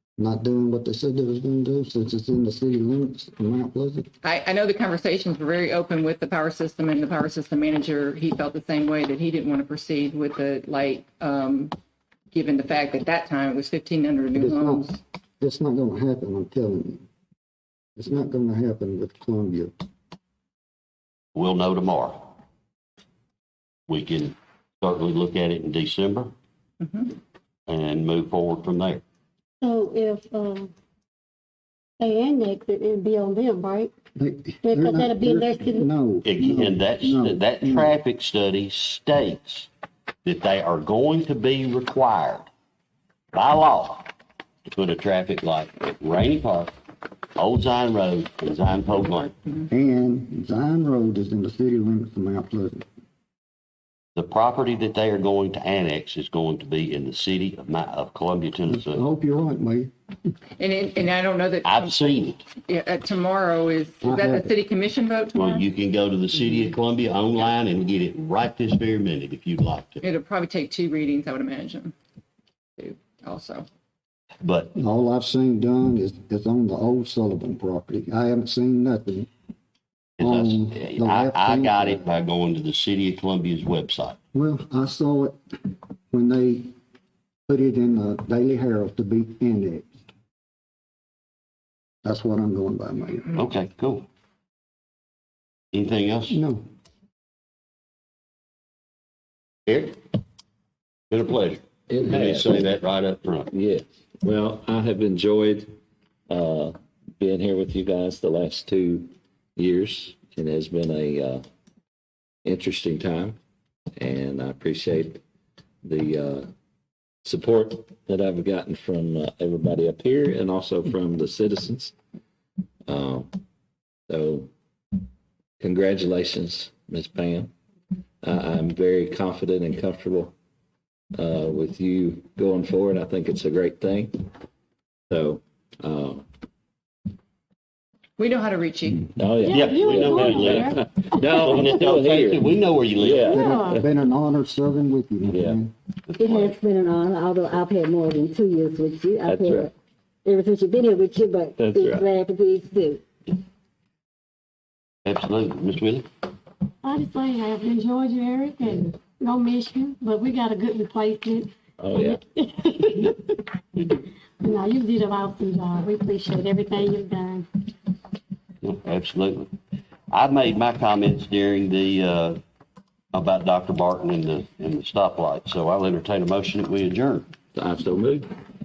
not doing what they said they was gonna do since it's in the city limits of Mount Pleasant? I, I know the conversations were very open with the power system and the power system manager. He felt the same way that he didn't want to proceed with the light, um, given the fact that that time it was fifteen hundred new It's homes. not, it's not gonna happen, I'm telling you. It's not gonna happen with Columbia. We'll know tomorrow. We can certainly look at it in December and move forward from there. So if, um, they annex it, it'd be on them, right? They- Yeah, 'cause they're not- that'll be they're- less than- No. no, And that's, no, that no. traffic study states that they are going to be required by law to put a traffic light at Rainy Park, Old Zion Road, and Zion Pope Lane. And Zion Road is in the city limits of Mount Pleasant. The property that they are going to annex is going to be in the city of my, of Columbia, I Tennessee. hope you're right, Mayor. And, it- and I don't know that, I've seen it. yeah, uh, tomorrow is, is that the city commission vote Well, tomorrow? you can go to the City of Columbia online and get it right this very minute if you'd like to. It'll probably take two readings, I would imagine, too, also. But All I've seen done is, is on the old Sullivan property. I haven't seen nothing. Um, as the I, left I hand- got it by going to the City of Columbia's website. Well, I saw it when they put it in the Daily Herald to be indexed. That's what I'm going by, Mayor. Okay, cool. Anything else? No, Eric? Been a pleasure. It Let me has. say that right up front. Yes. Well, I have enjoyed uh, being here with you guys the last two years. It has been a uh, interesting time, and I appreciate the uh, support that I've gotten from uh, everybody up here and also from the citizens. Uh, so, congratulations, Ms. Pam. I I'm very confident and comfortable uh, with you going forward. I think it's a great thing. So, uh, We know how to reach you. oh yeah, Yeah, you we know were where you born live. there. no, Don't I'm still think that here. We know where you live. Yeah, Yeah. it's been an honor serving with you, my Yeah. friend. It has been an honor, although I've had more than two years with you. I've That's had right. ever since you've been here with you, but That's it's right. glad to be too. Absolutely. Miss Willie? Honestly, I've enjoyed you, Eric, and don't miss you, but we got a good replacement. oh yeah. No, uh, you did an awesome job. We appreciate everything you've done. Yeah, Absolutely. I made my comments during the, uh, about Dr. Barton and the, and the stoplight, so I'll entertain a motion that we adjourn. I'm so moved.